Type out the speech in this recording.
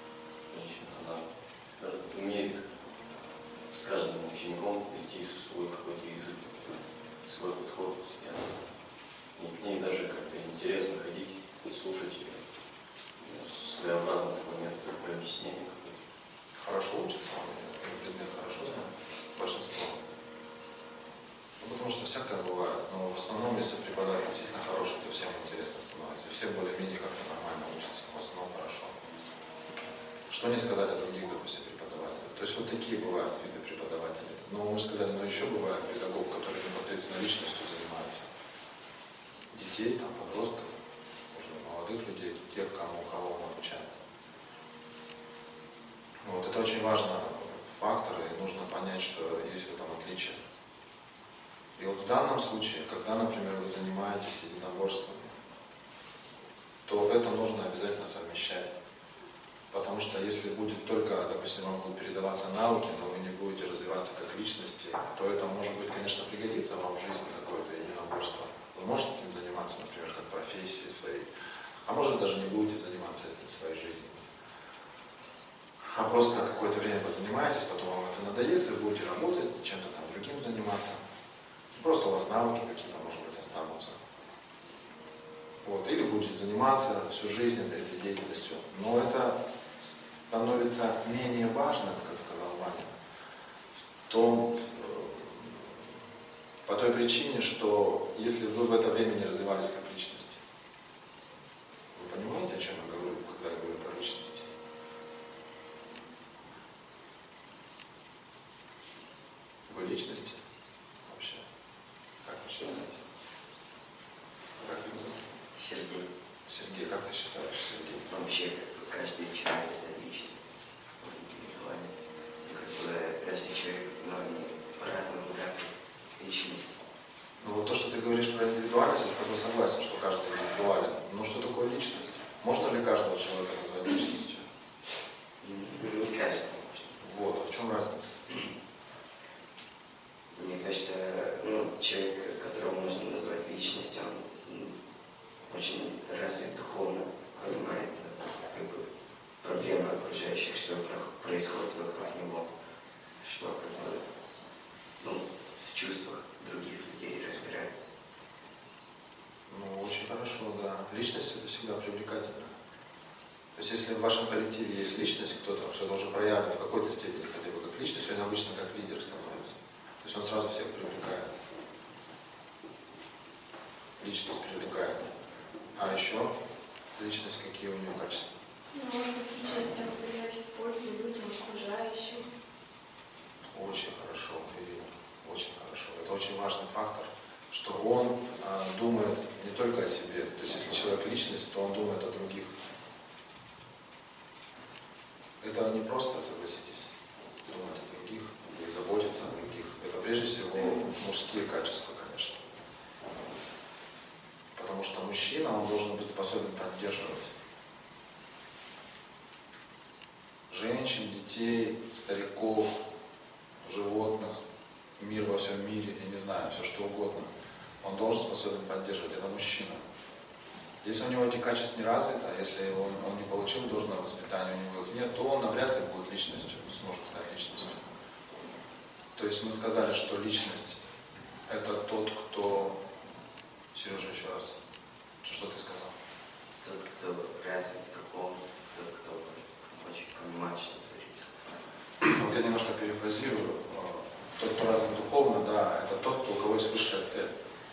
женщина, она умеет с каждым учеником прийти свой какой-то язык, свой подход постоянно. И к ней даже как-то интересно ходить, слушать ее. Ну, своеобразный момент, как объяснение какое-то. Хорошо учится, э, предмет хорошо знает, большинство. Ну, потому что всякое бывает, но в основном, если преподаватель сильно хороший, то всем интересно становится. Все более-менее как-то нормально учатся, в основном хорошо есть вот такие бывают виды преподавателей. Но мы же сказали, но еще бывают педагог, которые непосредственно личностью занимаются. Детей, там, подростков, быть, молодых людей, тех, кому, кого он обучает. Вот, это очень важный фактор, и нужно понять, что есть в этом отличие. И вот в данном случае, когда, например, вы занимаетесь единоборствами, то это нужно обязательно совмещать. Потому что если будет только, допустим, вам будут передаваться навыки, но вы не будете развиваться как личности, то это может быть, конечно, пригодится вам в жизни какое-то единоборство. Вы можете этим заниматься, например, как профессией своей, а может даже не будете заниматься этим в своей жизни. А просто какое-то время вы занимаетесь, потом вам это надоест, вы будете работать, чем-то там другим заниматься. Просто у вас навыки какие-то, может быть, останутся. Вот. Или будете заниматься всю жизнь этой деятельностью. Но это становится менее важным, как сказал Ваня, в том, по той причине, что если вы в это время не развивались как личность. Вы понимаете, о чем я говорю, когда я говорю про личность? Вы личности вообще? Как вы считаете? Как тебя зовут? Сергей, Сергей, как ты считаешь, Сергей? вообще как бы каждый человек это лично, индивидуально. И Как бы каждый человек, ну, они по-разному развит личность. Ну вот то, что ты говоришь про индивидуальность, я с тобой согласен, что каждый индивидуален. Но что такое личность? Можно ли каждого человека назвать личностью? М, Не каждый может. Вот, а в чем разница? Мне кажется, ну, человек, которого можно назвать личностью, он м, очень развит духовно, понимает э, как бы, проблемы окружающих, что про- происходит вокруг него, что как бы, ну, в чувствах других людей разбирается. Ну, очень хорошо, да. Личность это всегда привлекательно. То есть если в вашем коллективе есть личность, кто-то, кто-то уже проявлен в какой-то степени хотя бы как личность, он обычно как лидер становится. То есть он сразу всех привлекает. Личность привлекает. А еще личность, какие у нее качества? Ну, может быть, личность он приносит пользу людям, окружающим. Очень хорошо, Ирина, очень хорошо. Это очень важный фактор, что он а, думает не только о себе. То есть если человек личность, то он думает о других. Это не просто, согласитесь, думать о других и заботиться о других. Прежде всего мужские качества, конечно. Потому что мужчина, он должен быть способен поддерживать женщин, детей, стариков, животных, мир во всем мире, я не знаю, все что угодно. Он должен способен поддерживать. Это мужчина. Если у него эти качества не развиты, а если он, он не получил должного воспитания, у него их нет, то он навряд ли будет личностью, сможет стать личностью. То есть мы сказали, что личность – это тот, кто… Сережа, еще раз. Что ты сказал? Тот, кто развит духовно, тот, кто очень понимает, что творится. Вот я немножко перефразирую. Тот, кто развит духовно, да, это тот, кто, у кого есть высшая цель.